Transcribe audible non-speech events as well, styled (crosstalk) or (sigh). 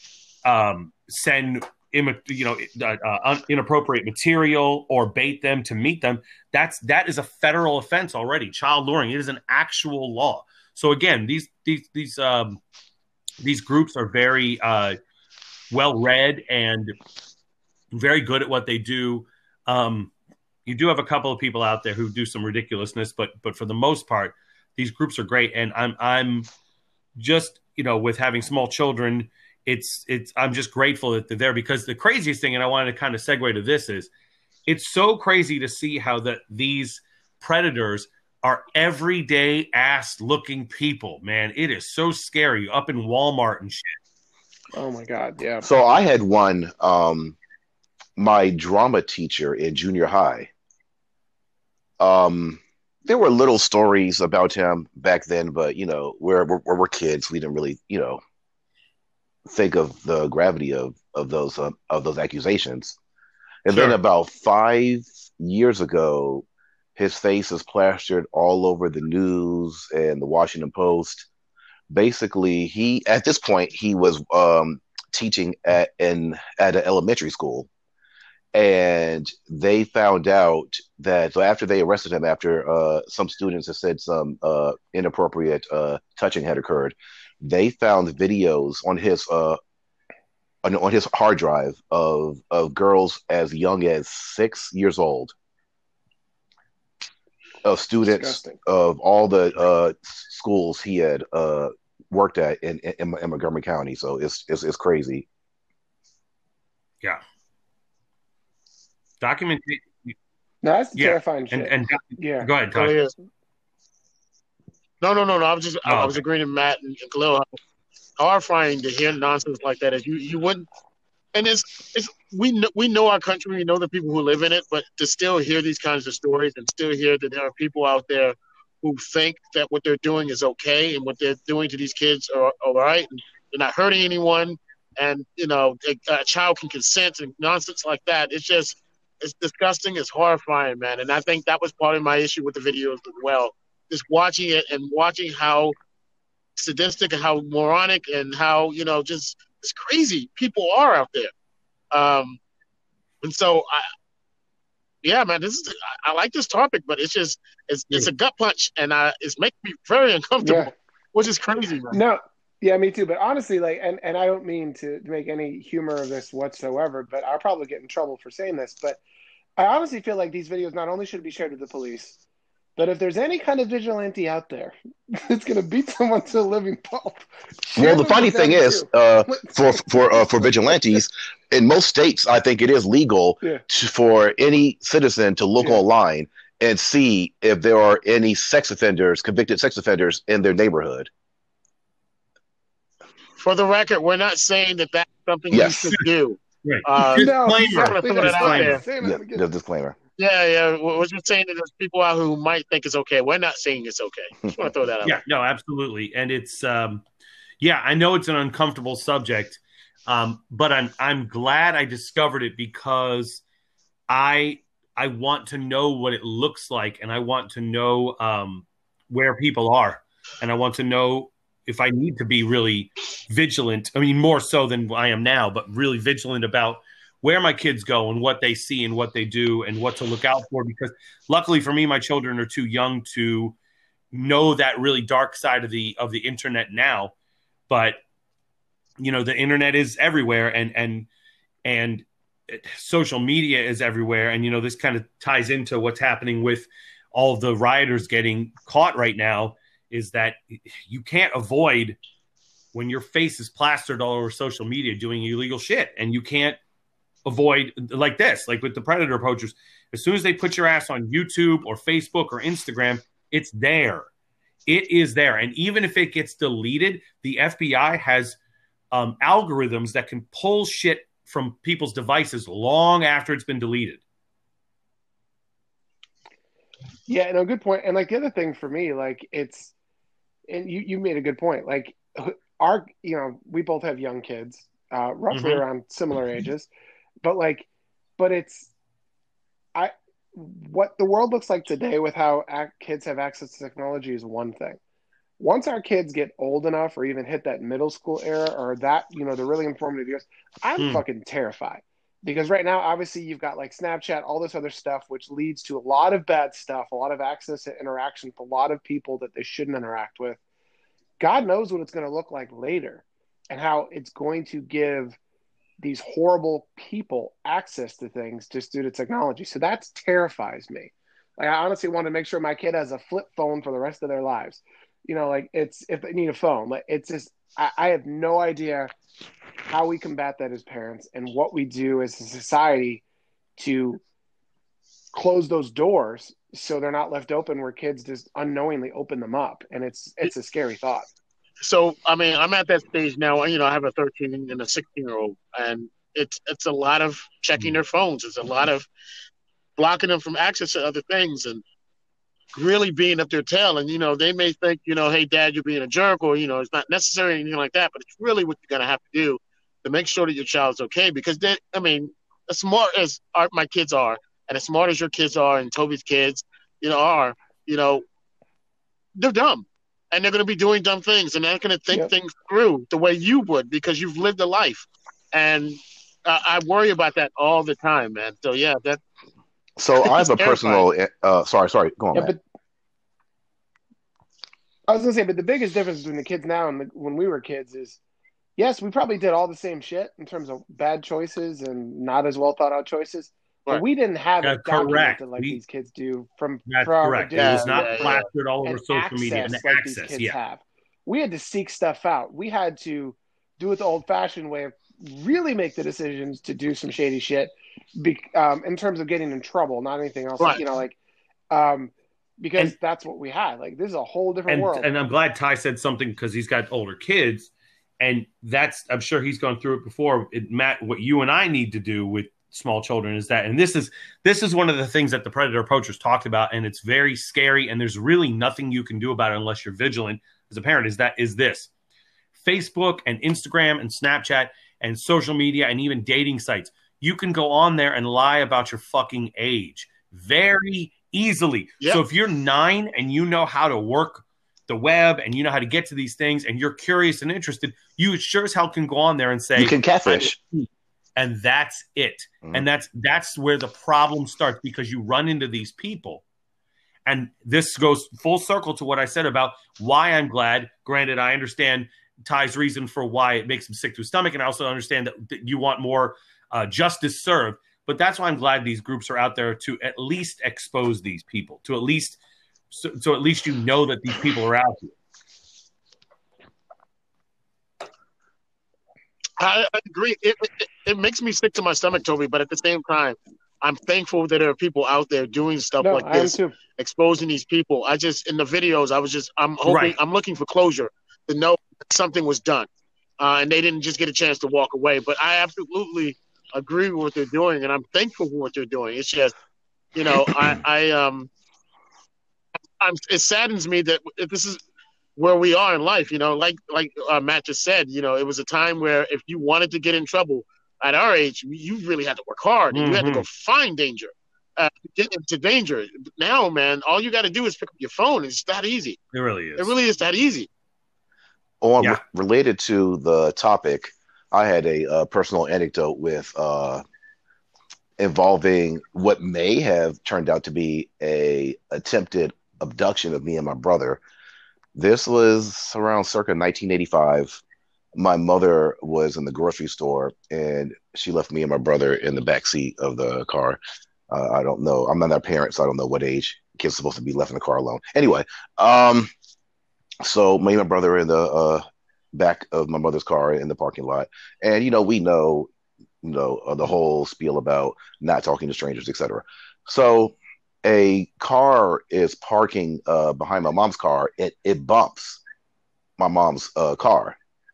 um, send you know uh, uh, inappropriate material or bait them to meet them that's that is a federal offense already child luring it is an actual law so again these these these um these groups are very uh well read and very good at what they do. Um you do have a couple of people out there who do some ridiculousness but but for the most part these groups are great, and I'm I'm just you know with having small children, it's it's I'm just grateful that they're there because the craziest thing, and I wanted to kind of segue to this is, it's so crazy to see how that these predators are everyday ass looking people. Man, it is so scary up in Walmart and shit. Oh my god, yeah. So I had one um my drama teacher in junior high. Um there were little stories about him back then, but you know, we're we're, we're kids. We didn't really, you know, think of the gravity of of those uh, of those accusations. And sure. then about five years ago, his face is plastered all over the news and the Washington Post. Basically, he at this point he was um, teaching at an at an elementary school and they found out that so after they arrested him after uh, some students had said some uh, inappropriate uh, touching had occurred they found videos on his uh, on, on, his hard drive of of girls as young as six years old of students Disgusting. of all the uh, schools he had uh, worked at in, in, in Montgomery County so it's, it's, it's crazy yeah documentation. No, that's yeah. terrifying shit. And, and yeah, go ahead, Ty. No, no, no, no. I was just oh, I, was agreeing with Matt and, Khalil. Horrifying to hear nonsense like that. Is you you wouldn't and it's it's we know, we know our country, we know the people who live in it, but to still hear these kinds of stories and still hear that there are people out there who think that what they're doing is okay and what they're doing to these kids are all right, and they're not hurting anyone, and you know a, a child can consent and nonsense like that. It's just it's disgusting. It's horrifying, man. And I think that was part of my issue with the videos as well. Just watching it and watching how sadistic and how moronic and how you know just it's crazy people are out there. Um, and so I, yeah, man, this is I, I like this topic, but it's just it's it's a gut punch, and I it's making me very uncomfortable, Yeah. which is crazy, man. No, yeah, me too. But honestly, like, and, and I don't mean to, to make any humor of this whatsoever, but I'll probably get in trouble for saying this. But I honestly feel like these videos not only should be shared with the police, but if there's any kind of vigilante out there (laughs) that's going to beat someone to a living pulp. share Well, the funny thing is, uh, (laughs) for for uh, for vigilantes, in most states, I think it is legal Yeah. to, for any citizen to look Yeah. online and see if there are any sex offenders, convicted sex offenders in their neighborhood. For the record, we're not saying that that's something Yes. you should do. Right. Uh, (laughs) no, Disclaimer. exactly. Put it out there. Saying that Yeah, disclaimer. Yeah, yeah. We're just saying that there's people out who might think it's okay. We're not saying it's okay. (laughs) Just want to throw that out. Yeah, no, absolutely. And it's um yeah, I know it's an uncomfortable subject. Um, but I'm I'm glad I discovered it because I I want to know what it looks like and I want to know um where people are and I want to know if I need to be really vigilant. I mean more so than I am now, but really vigilant about where my kids go and what they see and what they do and what to look out for because luckily for me my children are too young to know that really dark side of the of the internet now. But you know the internet is everywhere and and and social media is everywhere. And you know this kind of ties into what's happening with all the rioters getting caught right now is that you can't avoid when your face is plastered all over social media doing illegal shit and you can't avoid like this like with the predator poachers as soon as they put your ass on youtube or facebook or instagram it's there it is there and even if it gets deleted the fbi has um, algorithms that can pull shit from people's devices long after it's been deleted Yeah, no, good point. And like the other thing for me, like it's, and you you made a good point. Like our, you know, we both have young kids, uh, roughly Mhm. around similar ages, but like, but it's, I, what the world looks like today with how ac- kids have access to technology is one thing. Once our kids get old enough, or even hit that middle school era, or that you know the really informative years, I'm Hmm. fucking terrified because right now obviously you've got like snapchat all this other stuff which leads to a lot of bad stuff a lot of access to interaction with a lot of people that they shouldn't interact with god knows what it's going to look like later and how it's going to give these horrible people access to things just due to technology. So that terrifies me. Like i honestly want to make sure my kid has a flip phone for the rest of their lives. You know like it's if they need a phone like it's just i, I have no idea how we combat that as parents and what we do as a society to close those doors so they're not left open where kids just unknowingly open them up. And it's it's a scary thought So I mean, I'm at that stage now. You know, I have a 13 and a 16 year old, and it's it's a lot of checking mm. their phones. It's a lot of blocking them from access to other things, and really being up their tail. And you know, they may think, you know, hey, Dad, you're being a jerk, or you know, it's not necessary, or anything like that. But it's really what you're gonna have to do to make sure that your child's okay. Because they, I mean, as smart as our, my kids are, and as smart as your kids are, and Toby's kids, you know, are, you know, they're dumb and they're going to be doing dumb things and they're not going to think Yep. things through the way you would because you've lived a life and uh, i worry about that all the time man so yeah that So I have a It's personal. Uh, sorry, sorry. Go on, yeah, man. but I was gonna say, but the biggest difference between the kids now and the, when we were kids is, yes, we probably did all the same shit in terms of bad choices and not as well thought out choices, but we didn't have Yeah, it correct. like We- these kids do from that's from correct it was not plastered all over social access media and like these access kids yeah have. We had to seek stuff out. We had to do it the old-fashioned way of really make the decisions to do some shady shit, be, um, in terms of getting in trouble, not anything else. Right. You know, like um, because And- that's what we had. Like this is a whole different and world. and I'm glad Ty said something because he's got older kids, and that's I'm sure he's gone through it before. It, Matt, what you and I need to do with small children is that, and this is this is one of the things that the predator poachers talked about, and it's very scary, and there's really nothing you can do about it unless you're vigilant as a parent. Is that is this Facebook and Instagram and Snapchat and social media and even dating sites? You can go on there and lie about your fucking age very easily. Yep. So if you're nine and you know how to work the web and you know how to get to these things and you're curious and interested, you sure as hell can go on there and say you can catfish. And that's it. Mm-hmm. And that's that's where the problem starts because you run into these people. And this goes full circle to what I said about why I'm glad. Granted, I understand Ty's reason for why it makes him sick to his stomach, and I also understand that, that you want more uh, justice served. But that's why I'm glad these groups are out there to at least expose these people, to at least so, so at least you know that these people are out here. I, I agree. It, it, it makes me sick to my stomach, Toby. But at the same time, I'm thankful that there are people out there doing stuff no, like this, exposing these people. I just in the videos, I was just I'm hoping right. I'm looking for closure to know something was done, uh, and they didn't just get a chance to walk away. But I absolutely agree with what they're doing, and I'm thankful for what they're doing. It's just, you know, I I um I'm, it saddens me that this is where we are in life. You know, like like uh, Matt just said, you know, it was a time where if you wanted to get in trouble at our age, you really had to work hard and mm-hmm. you had to go mm-hmm. find danger, uh, get into danger. Now, man, all you got to do is pick up your phone. It's that easy. It really is. It really is that easy. On yeah. related to the topic, I had a uh, personal anecdote with uh, involving what may have turned out to be a attempted abduction of me and my brother. This was around circa 1985. My mother was in the grocery store and she left me and my brother in the back seat of the car. Uh, I don't know. I'm not a parent, so I don't know what age kids supposed to be left in the car alone. Anyway, um, so me and my brother in the uh, back of my mother's car in the parking lot, and you know we know, you know uh, the whole spiel about not talking to strangers, etc. So a car is parking uh, behind my mom's car, it, it bumps my mom's uh, car.